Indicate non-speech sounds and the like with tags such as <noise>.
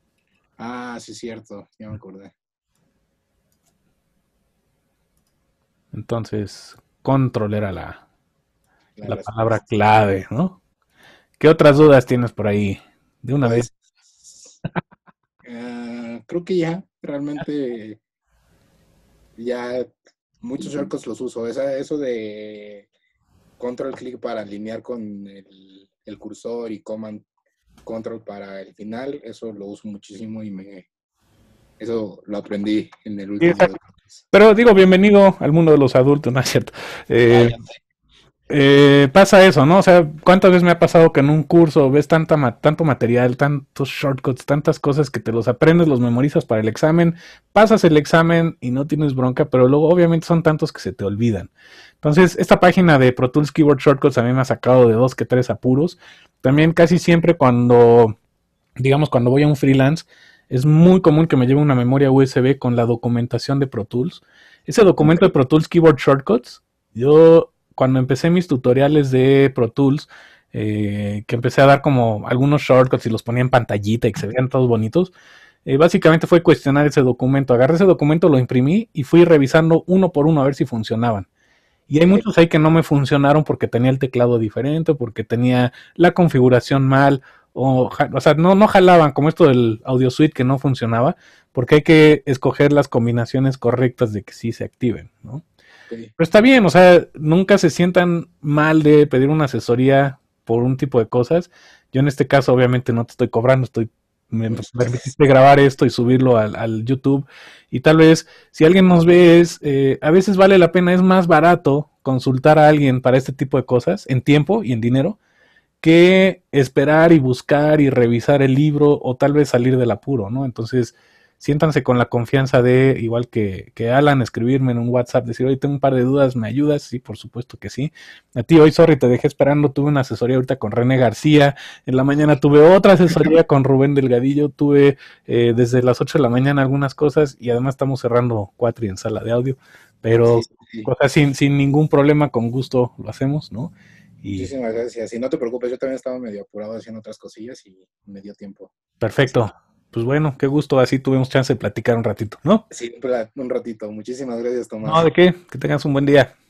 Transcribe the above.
Ah, sí, es cierto, ya me acordé. Entonces, control era la, la, palabra clave, ¿no? ¿Qué otras dudas tienes por ahí? De una vez. Uh, <laughs> creo que ya, realmente, ya muchos arcos los uso. Esa, eso de control clic para alinear con el, el cursor y command control para el final, eso lo uso muchísimo y me eso lo aprendí en el último. Pero digo, bienvenido al mundo de los adultos, ¿no es cierto? Eh, eh, pasa eso, ¿no? O sea, ¿cuántas veces me ha pasado que en un curso ves tanta, tanto material, tantos shortcuts, tantas cosas que te los aprendes, los memorizas para el examen, pasas el examen y no tienes bronca, pero luego obviamente son tantos que se te olvidan. Entonces, esta página de Pro Tools Keyboard Shortcuts a mí me ha sacado de dos que tres apuros. También casi siempre cuando, digamos, cuando voy a un freelance, es muy común que me lleve una memoria USB con la documentación de Pro Tools. Ese documento de Pro Tools Keyboard Shortcuts, yo cuando empecé mis tutoriales de Pro Tools, eh, que empecé a dar como algunos shortcuts y los ponía en pantallita y que se veían todos bonitos, eh, básicamente fue cuestionar ese documento. Agarré ese documento, lo imprimí y fui revisando uno por uno a ver si funcionaban. Y hay muchos ahí que no me funcionaron porque tenía el teclado diferente, porque tenía la configuración mal, o, o sea, no, no jalaban como esto del audio suite que no funcionaba, porque hay que escoger las combinaciones correctas de que sí se activen, ¿no? Pero está bien, o sea, nunca se sientan mal de pedir una asesoría por un tipo de cosas. Yo en este caso obviamente no te estoy cobrando, estoy me permitiste grabar esto y subirlo al, YouTube. Y tal vez si alguien nos ve es, eh, a veces vale la pena, es más barato consultar a alguien para este tipo de cosas en tiempo y en dinero que esperar y buscar y revisar el libro o tal vez salir del apuro, ¿no? Entonces, siéntanse con la confianza de, igual que, que Alan, escribirme en un WhatsApp, decir, hoy tengo un par de dudas, ¿me ayudas? Sí, por supuesto que sí. A ti hoy, sorry, te dejé esperando, tuve una asesoría ahorita con René García, en la mañana tuve otra asesoría con Rubén Delgadillo, tuve eh, desde las 8 de la mañana algunas cosas y además estamos cerrando cuatro y en sala de audio, pero sin, sin ningún problema, con gusto lo hacemos, ¿no? Y... Muchísimas gracias. Y no te preocupes, yo también estaba medio apurado haciendo otras cosillas y me dio tiempo. Perfecto pues bueno, qué gusto, así tuvimos chance de platicar un ratito, ¿no? Sí, un ratito. Muchísimas gracias, Tomás. No, ¿de qué? Que tengas un buen día.